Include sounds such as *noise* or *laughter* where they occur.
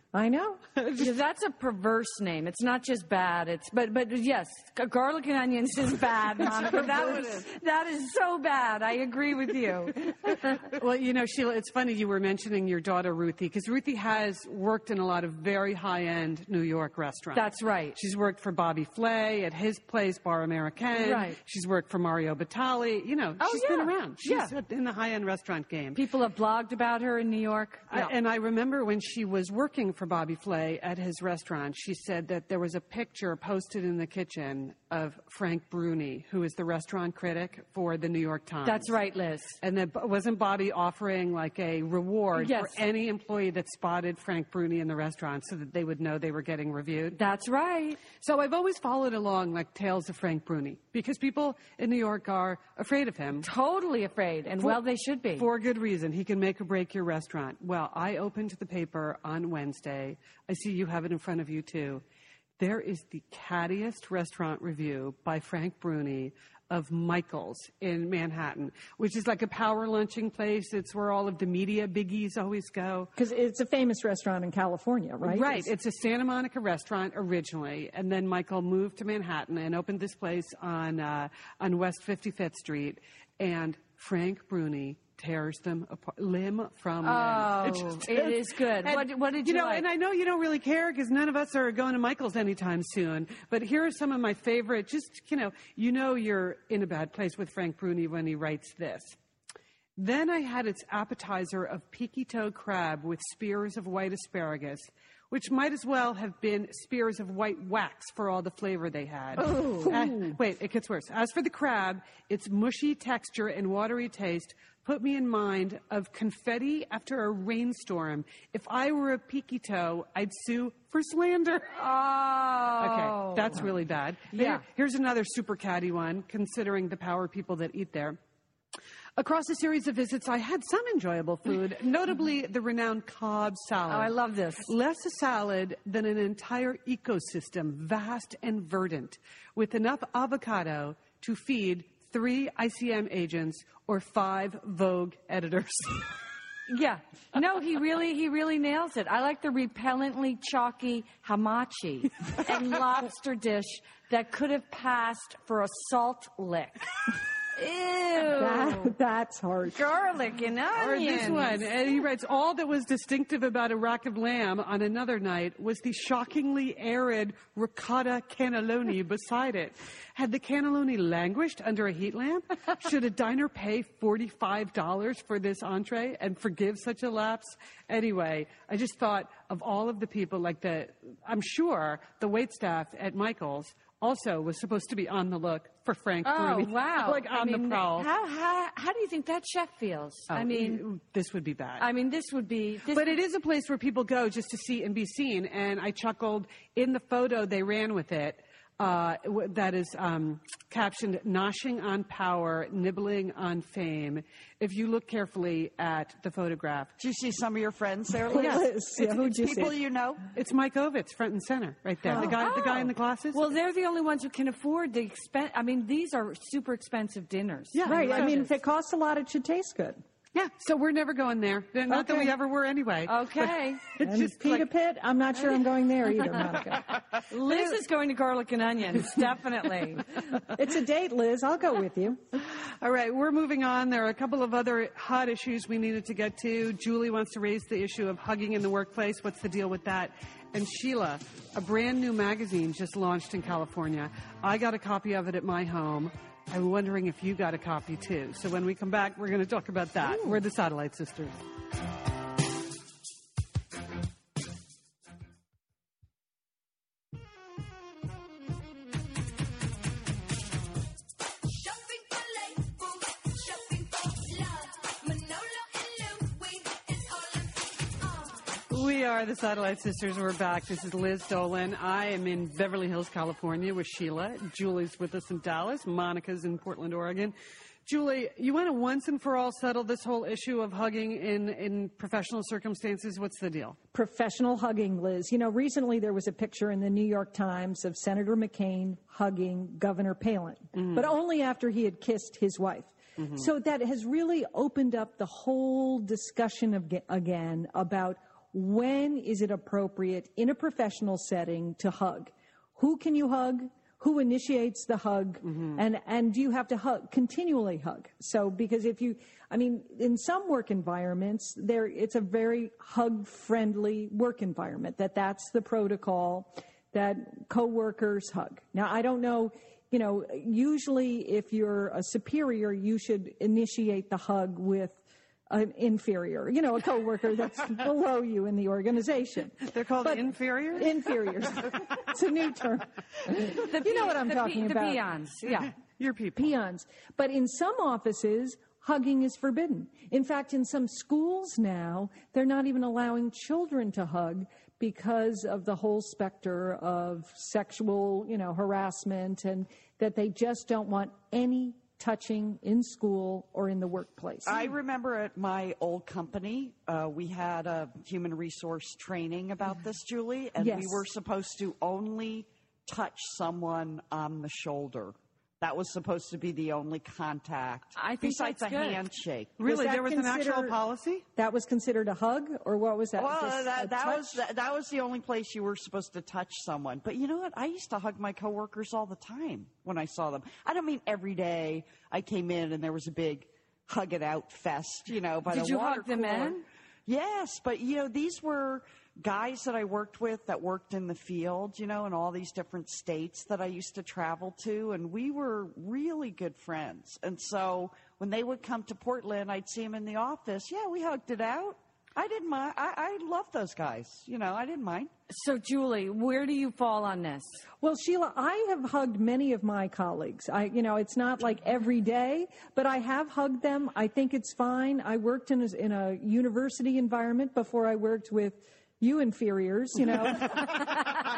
I know. Yeah, that's a perverse name. It's not just bad. It's but but yes, g- garlic and onions is *laughs* bad, Monica. that was that is so bad. I agree with you. Well, you know, Sheila, it's funny you were mentioning your daughter Ruthie because Ruthie has worked in a lot of very high-end New York restaurants. That's right. She's worked for Bobby Flay at his place, Bar American. Right. She's worked for Mario Batali. You know, she's Oh, yeah. been around. She's Yeah. in the high-end restaurant game. People have blogged about her in New York. I- and I remember when she was working for Bobby Flay at his restaurant, she said that there was a picture posted in the kitchen of Frank Bruni, who is the restaurant critic for the New York Times. That's right, Liz. And that wasn't Bobby offering like a reward Yes. for any employee that spotted Frank Bruni in the restaurant so that they would know they were getting reviewed. That's right. So I've always followed along like tales of Frank Bruni because people in New York are afraid of him. Totally afraid, and well, they should be. For good reason. He can make or break your restaurant. Well, I opened the paper on Wednesday. I see you have it in front of you too. There is the cattiest restaurant review by Frank Bruni of Michael's in Manhattan, which is like a power lunching place. It's where all of the media biggies always go. Because it's a famous restaurant in California, right? Right. It's a Santa Monica restaurant originally, and then Michael moved to Manhattan and opened this place on uh, on West 55th Street. And Frank Bruni tears them apart, limb from limb. It's just- Oh, it is good. And, What- what did you know? like? And I know you don't really care because none of us are going to Michael's anytime soon. But here are some of my favorite. Just you know, you know you're in a bad place with Frank Bruni when he writes this. Then I had its appetizer of peaky toe crab with spears of white asparagus, which might as well have been spears of white wax for all the flavor they had. Oh. Uh, wait, it gets worse. As for the crab, its mushy texture and watery taste put me in mind of confetti after a rainstorm. If I were a peaky toe, I'd sue for slander. oh, Okay, that's really bad. Yeah. Here's another super catty one, considering the power people that eat there. Across a series of visits, I had some enjoyable *laughs* food, notably the renowned Cobb salad. Oh, I love this. Less a salad than an entire ecosystem, vast and verdant, with enough avocado to feed three ICM agents or five Vogue editors. *laughs* yeah. No, he really he really nails it. I like the repellently chalky *laughs* hamachi and lobster dish that could have passed for a salt *laughs* lick. Ew. Oh. That, that's harsh. Garlic and Or onions. this one, and he writes, all that was distinctive about a rack of lamb on another night was the shockingly arid ricotta cannelloni beside it. Had the cannelloni languished under a heat lamp? *laughs* Should a diner pay $45 for this entree and forgive such a lapse? Anyway, I just thought of all of the people, like the, I'm sure the wait staff at Michael's also was supposed to be on the look for Frank Oh *laughs* Bruni. wow! like on I mean, the prowl. How, how how do you think that chef feels? I mean, this would be bad. I mean, this would be. This But it is a place where people go just to see and be seen. And I chuckled in the photo they ran with it. Uh, w- that is um, captioned "Noshing on Power, Nibbling on Fame." If you look carefully at the photograph, Do you see some of your friends *laughs* there, Liz? Yes. *laughs* Yeah, It's, who'd it's you people see? you know. it's Mike Ovitz front and center, right there. The guy, the guy in the glasses. Oh. Well, they're the only ones who can afford the expen I mean, these are super expensive dinners. Yeah. Right. I mean, Yes. if it costs a lot, it should taste good. Yeah, so we're never going there. Not that we Okay. ever were anyway. *laughs* Okay. It's And just Peter like- Pitt, I'm not sure I'm going there *laughs* either, Monica. Liz is going to garlic and onions, definitely. It's a date, Liz. I'll go with you. All right, we're moving on. There are a couple of other hot issues we needed to get to. Julie wants to raise the issue of hugging in the workplace. What's the deal with that? And Sheila, a brand new magazine just launched in California. I got a copy of it at my home. I'm wondering if you got a copy too. So when we come back, we're going to talk about that. We're the Satellite Sisters. Shopping for label, shopping for love. Manolo and Louis, it's all I'm thinking of. We are the Satellite Sisters. We're back. This is Liz Dolan. I am in Beverly Hills, California with Sheila. Julie's with us in Dallas. Monica's in Portland, Oregon. Julie, you want to once and for all settle this whole issue of hugging in, in professional circumstances? What's the deal? Professional hugging, Liz. You know, recently there was a picture in the New York Times of Senator McCain hugging Governor Palin, Mm. but only after he had kissed his wife. Mm-hmm. So that has really opened up the whole discussion of, again about when is it appropriate in a professional setting to hug? Who can you hug? Who initiates the hug? And and do you have to hug continually hug? So because if you I mean in some work environments there it's a very hug friendly work environment that that's the protocol that coworkers hug. Now I don't know you know usually if you're a superior you should initiate the hug with an inferior, you know, a coworker that's below you in the organization. They're called But- inferiors? Inferiors. it's a new term. you know what I'm the pe- talking the about. peons, Yeah. *laughs* Your people. Peons. But in some offices, hugging is forbidden. In fact, in some schools now, they're not even allowing children to hug because of the whole specter of sexual, you know, harassment and that they just don't want any touching in school or in the workplace. I remember at my old company, uh, we had a human resource training about this, Julie, and Yes. we were supposed to only touch someone on the shoulder. That was supposed to be the only contact. I think besides that's a good. handshake. Really? that there was an actual considered- policy? That was considered a hug, or what was that? Well, Just a that, that touch? was that, that was the only place you were supposed to touch someone. But you know what? I used to hug my coworkers all the time when I saw them. I don't mean every day. I came in and there was a big hug it out fest. You know, by Did the you water hug them cooler. in? Yes, but you know these were guys that I worked with that worked in the field. You know, in all these different states that I used to travel to, and we were really good friends. And so when they would come to Portland, I'd see them in the office. Yeah, we hugged it out. I didn't mind. I, I love those guys. You know, I didn't mind. So, Julie, where do you fall on this? Well, Sheila, I have hugged many of my colleagues. I, you know, it's not like every day, but I have hugged them. I think it's fine. I worked in a, in a university environment before I worked with you inferiors, you know.